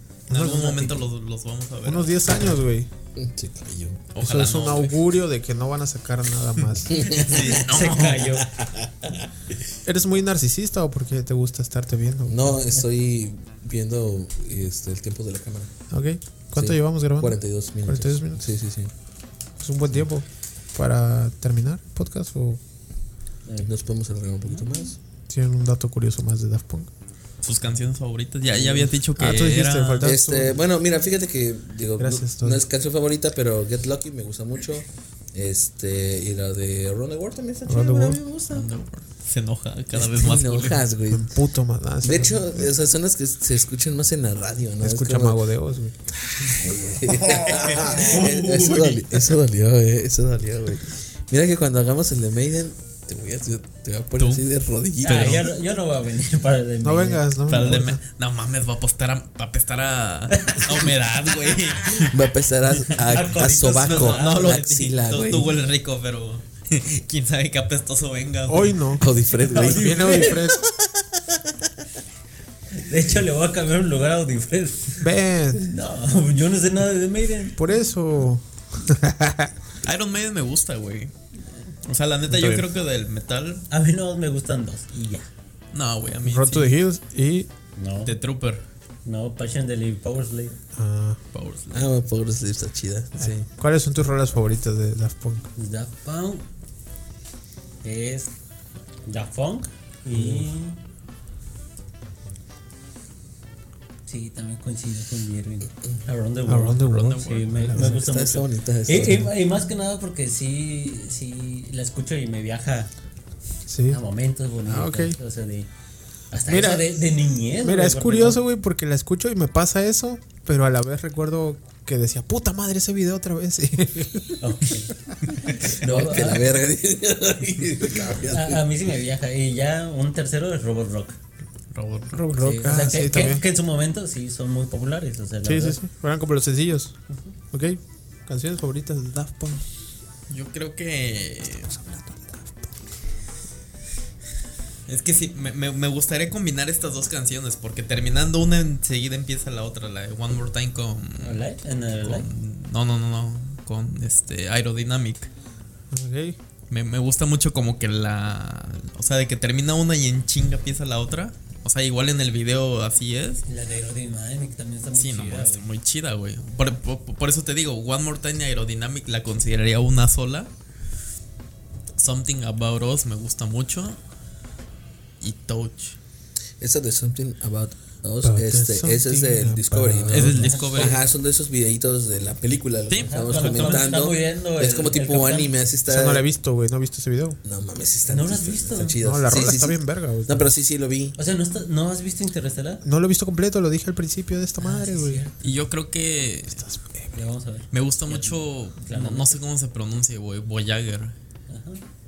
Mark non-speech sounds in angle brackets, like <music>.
En algún momento los, los vamos a ver. Unos 10 años, güey. Se cayó. Eso Ojalá es un no, güey. augurio de que no van a sacar nada más. Sí, no. Se cayó. ¿Eres muy narcisista o porque te gusta estarte viendo? No, estoy viendo este, el tiempo de la cámara. Ok. ¿Cuánto Sí, llevamos grabando? 42 minutos. 42 minutos. Sí, sí, sí. Es un buen tiempo para terminar podcast o Nos podemos alargar un poquito más. tienen un dato curioso más de Daft Punk. Sus canciones favoritas. Ya, ya habías dicho que. Ah, tú dijiste, era- faltaba- Este, bueno, mira, fíjate que digo, Gracias, no, Todd. no es canción favorita, pero Get Lucky me gusta mucho. Este, y la de Ron the World también está chida. Around the güey, a mí World. me gusta. se enoja cada <laughs> vez más. Te Julio. enojas, güey. Puto más. ah, sí, De hecho, o sea, son las que se escuchan más en la radio, ¿no? no Es escucha como- Mago de Oz, güey. eso, doli- eso dolió, eh, eso dolió, güey. Mira que cuando hagamos el de Maiden, te voy a, te voy a poner Tú. así de rodillas. Ah, yo, no- yo no voy a venir <laughs> para el de No mi- vengas, no Tal de vengas. me- No mames, va a apostar a, va a apestar a, a humedad, güey. Va a empezar a, a, a coditos, sobaco, No, no, lo a axila, tú, güey. tú hueles rico, <laughs> pero quién sabe qué apestoso venga. güey. Hoy no. Codifred, güey. Viene Odifred. De hecho, le voy a cambiar un lugar a Audifred. Ven. No, <laughs> yo no sé nada de Maiden. Por eso. Iron Maiden me gusta, güey. O sea, la neta, yo creo que del metal. A mí no me gustan dos y ya. No, güey, a mí. Road sí. to the Hills y. No, The Trooper. no, Passion Delivery, Power Slave. ah, Power Slave. Ah, bueno, Power Slave está chida. Sí. ¿Cuáles son tus rolas favoritas de Daft Punk? Daft Punk es Daft Punk y sí también coincido con Irving Around the World, Around the World. sí me, me gusta Está, está mucho bonita. y, Está y- y más que nada porque sí sí la escucho y me viaja Sí. a momentos bonitos Ah, ok. o sea de hasta Mira. eso de, de niñez Mira, güey, es porque curioso, güey, porque la escucho y me pasa eso, pero a la vez recuerdo que decía, puta madre, ese video otra vez. <laughs> no- ok. No, No, que la a, verga. <laughs> Y te cambias. a- a mí sí me viaja y ya un tercero es Robot Rock Robot. Rock, Sí, rock, o sea, ah, que, sí, que- también. que en su momento sí son muy populares. O sea, la Sí, sí, verdad. sí. Eran como los sencillos. Ok. Canciones favoritas de Daft Punk. Yo creo que. Es que sí, me, me- me gustaría combinar estas dos canciones, porque terminando una enseguida empieza la otra, la de One More Time con. ¿Online? ¿En el online? con- no, no, no, no. Con este Aerodynamic. Ok. Me, me gusta mucho como que la. O sea, de que termina una y en chinga empieza la otra. O sea, igual en el video así es. La de Aerodynamic también está muy Sí, no, chida, está güey. muy chida, güey. Por, por- por eso te digo, One More Time y Aerodynamic la consideraría una sola. Something About Us me gusta mucho. Y Touch. Esa de Something About Us, About este, Something ese es del About Discovery, ¿no? Es del Discovery. Ajá, son de esos videitos de la película, lo que Sí. estábamos Cuando todos comentando. están muriendo, es el- como el tipo capitán. anime, así está. Esa no la he visto, güey. No he visto ese video. No mames, están ¿No la has visto? Están chidas. No, la rola está bien verga, güey. No, pero sí, sí lo vi. O sea, ¿no, está- ¿no has visto Interestelar? No lo he visto completo, lo dije al principio de esta Ah, madre, güey. Y yo creo que Ya vamos a ver. me gusta mucho. No, no sé cómo se pronuncia, güey. Voyager.